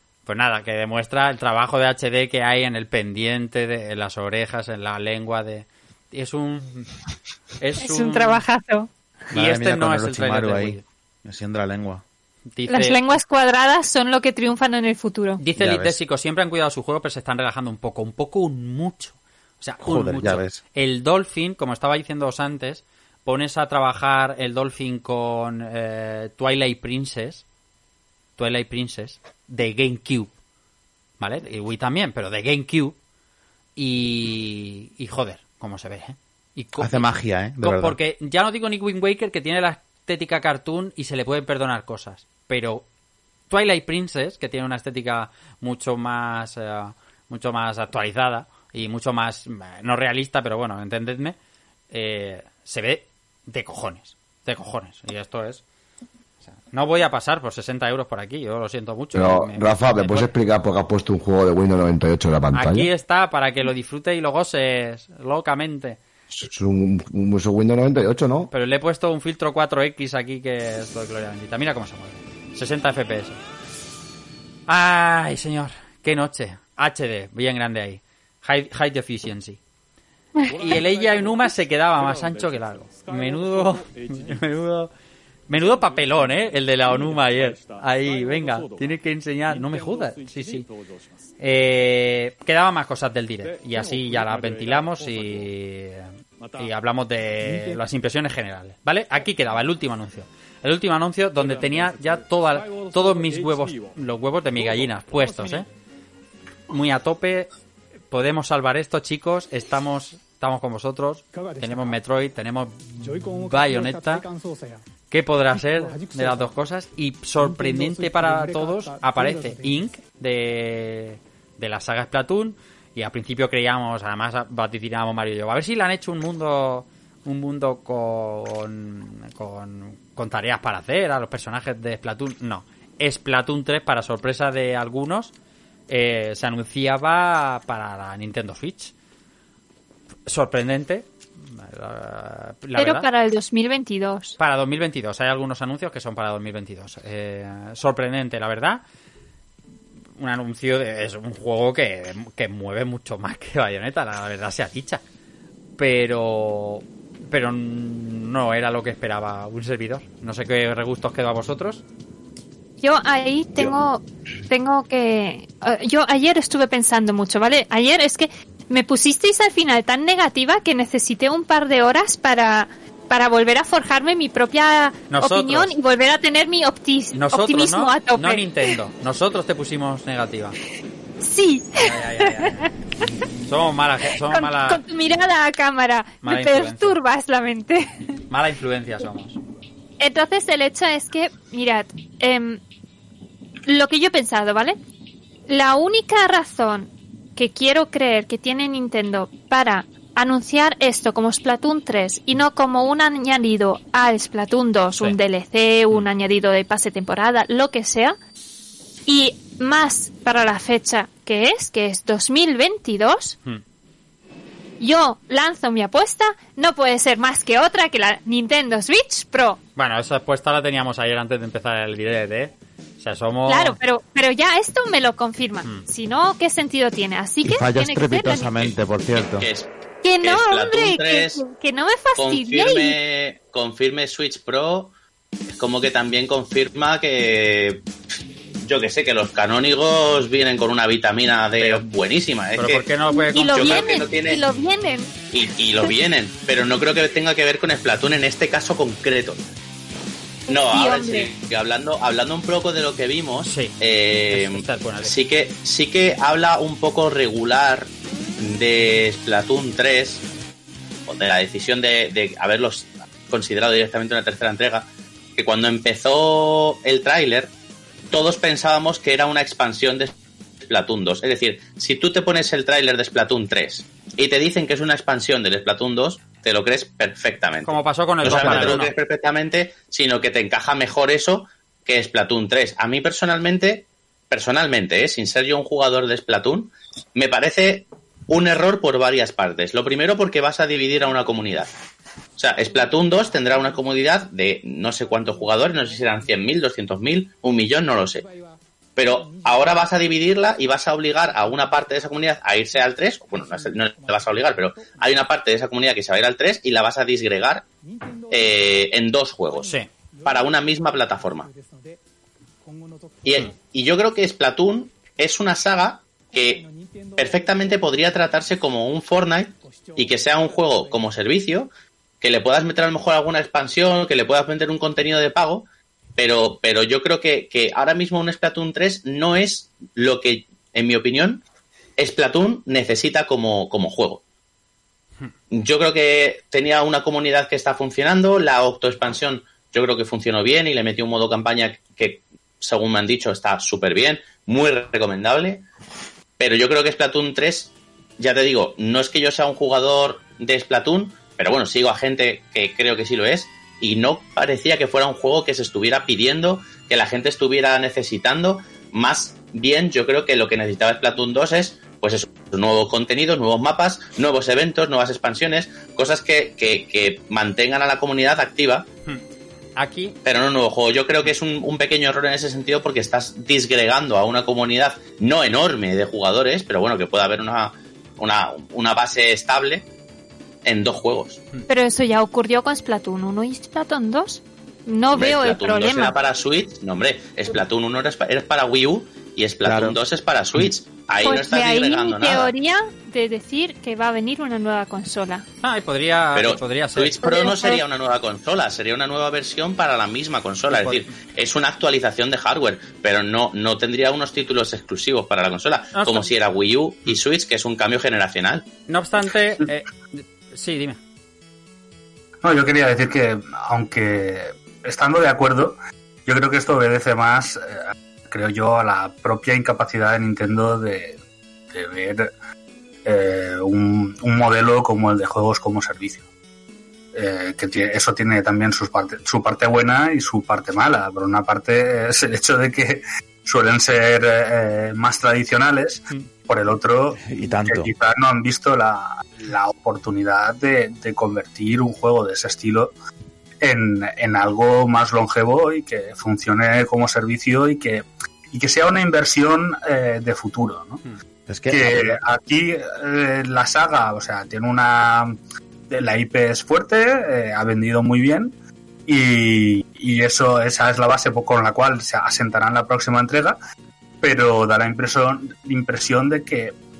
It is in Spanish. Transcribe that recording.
pues nada, que demuestra el trabajo de HD que hay en el pendiente, de, en las orejas, en la lengua de... Es un... Es, un... trabajazo. Y este no es el trailer ahí, haciendo la lengua. Las lenguas cuadradas son lo que triunfan en el futuro. Dice el siempre han cuidado su juego, pero se están relajando un poco, un poco, un mucho. O sea, mucho. El Dolphin, como estaba diciéndoos antes, pones a trabajar el Dolphin con eh, Twilight Princess, Twilight Princess, de GameCube, ¿vale? Y Wii también, pero de GameCube, y, y joder, cómo se ve, ¿eh? Y Hace magia, ¿eh? porque ya no digo ni Wind Waker, que tiene la estética cartoon y se le pueden perdonar cosas, pero Twilight Princess, que tiene una estética mucho más, eh, mucho más actualizada, y mucho más, no realista, pero bueno, entendedme, eh, se ve de cojones, de cojones. Y esto es... no voy a pasar por 60 euros por aquí, yo lo siento mucho. Pero, Rafa, ¿me, puedes explicar por qué has puesto un juego de Windows 98 en la pantalla? Aquí está, para que lo disfrutes y lo goces locamente. Es un, Windows 98, ¿no? Pero le he puesto un filtro 4X aquí que es lo gloria bendita. Mira cómo se mueve. 60 FPS. Ay, señor. Qué noche. HD, bien grande ahí. High, high Deficiency. Y el ella Numa se quedaba más ancho que largo. Menudo, menudo, menudo papelón, ¿eh? El de la Onuma ayer. Ahí, venga, tienes que enseñar. No me jodas. Sí, sí. Eh, quedaban más cosas del direct y así ya las ventilamos y, y hablamos de las impresiones generales. ¿Vale? Aquí quedaba el último anuncio. El último anuncio donde tenía ya toda, todos mis huevos, los huevos de mi gallinas puestos, ¿eh? Muy a tope. Podemos salvar esto, chicos. Estamos, estamos con vosotros. Tenemos Metroid, tenemos Bayonetta. ¿Qué podrá ser de las dos cosas? Y sorprendente para todos, aparece Inc. de, de la saga Splatoon. Y al principio creíamos, además vaticinábamos Mario y yo, a ver si le han hecho un mundo un mundo con, con, con tareas para hacer a los personajes de Splatoon. No, Splatoon 3, para sorpresa de algunos, eh, se anunciaba para la Nintendo Switch. Sorprendente. la- la Pero verdad. para el 2022. Para 2022. Hay algunos anuncios que son para 2022. Eh, sorprendente, la verdad. Un anuncio de es un juego que, que mueve mucho más que Bayonetta, la verdad sea dicha. Pero pero no era lo que esperaba un servidor. No sé qué regustos quedó a vosotros. Yo ahí tengo, tengo que... eh, yo ayer estuve pensando mucho, ¿vale? Ayer es que me pusisteis al final tan negativa que necesité un par de horas para, para volver a forjarme mi propia Nosotros. opinión y volver a tener mi optis- Nosotros, optimismo ¿no? a tope. No Nintendo. Nosotros te pusimos negativa. Sí. Ay, ay, ay, ay. Somos mala, ge- somos Con, mala, con tu mirada a cámara. Mala me influencia. perturbas la mente. mala influencia somos. Entonces el hecho es que, mirad, em, lo que yo he pensado, ¿vale? La única razón que quiero creer que tiene Nintendo para anunciar esto como Splatoon 3 y no como un añadido a Splatoon 2, un DLC, un añadido de pase temporada, lo que sea, y más para la fecha que es, que es 2022, Hmm. yo lanzo mi apuesta, no puede ser más que otra que la Nintendo Switch Pro. Bueno, esa apuesta la teníamos ayer antes de empezar el direct, ¿eh? O sea, somos... Claro, pero, pero ya esto me lo confirma. Hmm. Si no, ¿qué sentido tiene? Así Y que falla tiene que ser la estrepitosamente, por cierto. Que, es-. Que no, Splatoon hombre, que, 3 que no me fastidiéis. confirme, confirme Switch Pro, como que también confirma que yo que sé, que los canónigos vienen con una vitamina D buenísima. Es Pero que ¿por qué no puede Y lo vienen, no tiene- y lo vienen. y, y lo vienen, pero no creo que tenga que ver con Splatoon en este caso concreto. No, Sí, ahora hombre. sí, que hablando, hablando un poco de lo que vimos, Sí. eh, Alex. sí que sí que habla un poco regular de Splatoon 3 o de la decisión de, de haberlos considerado directamente una tercera entrega, que cuando empezó el tráiler todos pensábamos que era una expansión de Splatoon 2. Es decir, si tú te pones el tráiler de Splatoon 3 y te dicen que es una expansión del Splatoon 2, te lo crees perfectamente. Como pasó con el no 2 solamente para te lo 1. crees perfectamente, sino que te encaja mejor eso que Splatoon 3. A mí personalmente, personalmente, ¿eh? sin ser yo un jugador de Splatoon, me parece un error por varias partes. Lo primero porque vas a dividir a una comunidad. O sea, Splatoon 2 tendrá una comunidad de no sé cuántos jugadores, no sé si serán 100.000, 200.000, un millón, no lo sé. Pero ahora vas a dividirla y vas a obligar a una parte de esa comunidad a irse al 3. Bueno, no, le vas a obligar, pero hay una parte de esa comunidad que se va a ir al 3 y la vas a disgregar eh, en dos juegos. Sí. Para una misma plataforma. Y, y yo creo que Splatoon es una saga que perfectamente podría tratarse como un Fortnite y que sea un juego como servicio, que le puedas meter a lo mejor alguna expansión, que le puedas meter un contenido de pago, pero, pero yo creo que, que ahora mismo un Splatoon 3 no es lo que, en mi opinión, Splatoon necesita como, como juego. Yo creo que tenía una comunidad que está funcionando, la autoexpansión yo creo que funcionó bien y le metió un modo campaña que, según me han dicho, está súper bien, muy recomendable. Pero yo creo que Splatoon 3, ya te digo, no es que yo sea un jugador de Splatoon, pero bueno, sigo a gente que creo que sí lo es, y no parecía que fuera un juego que se estuviera pidiendo, que la gente estuviera necesitando. Más bien, yo creo que lo que necesitaba Splatoon 2 es, pues eso, nuevos contenidos, nuevos mapas, nuevos eventos, nuevas expansiones, cosas que, que, que mantengan a la comunidad activa Aquí, pero no un nuevo juego. Yo creo que es un, un pequeño error en ese sentido porque estás disgregando a una comunidad no enorme de jugadores, pero bueno, que pueda haber una, una, una base estable en dos juegos. Pero eso ya ocurrió con Splatoon 1 y Splatoon 2. No Hombre, veo el Splatoon 2 problema. era para Switch. No, hombre, Splatoon 1 era pa- era para Wii U y Splatoon 2 es para Switch. Ahí no pues estás de ahí mi disgregando nada. teoría de decir que va a venir una nueva consola. Ah, y podría, Pero podría ser. Switch Pro no sería una nueva consola, sería una nueva versión para la misma consola. Es decir, es una actualización de hardware, pero no, no tendría unos títulos exclusivos para la consola, Ah, como está. si era Wii U y Switch, que es un cambio generacional. No obstante, eh, sí, dime. No, yo quería decir que, aunque estando de acuerdo, yo creo que esto obedece más, eh, creo yo, a la propia incapacidad de Nintendo de, de ver eh, un, un modelo como el de juegos como servicio. Eh, que eso tiene también sus parte, su parte buena y su parte mala. Por una parte es el hecho de que suelen ser eh, más tradicionales, por el otro Y tanto. que quizás no han visto la, la oportunidad de, de convertir un juego de ese estilo en, en algo más longevo y que funcione como servicio y que, y que sea una inversión eh, de futuro. ¿no? Es que, que aquí eh, la saga, o sea, tiene una. La IP es fuerte, eh, ha vendido muy bien. Y, y eso, esa es la base con la cual se asentará en la próxima entrega. Pero da la impresión, impresión de que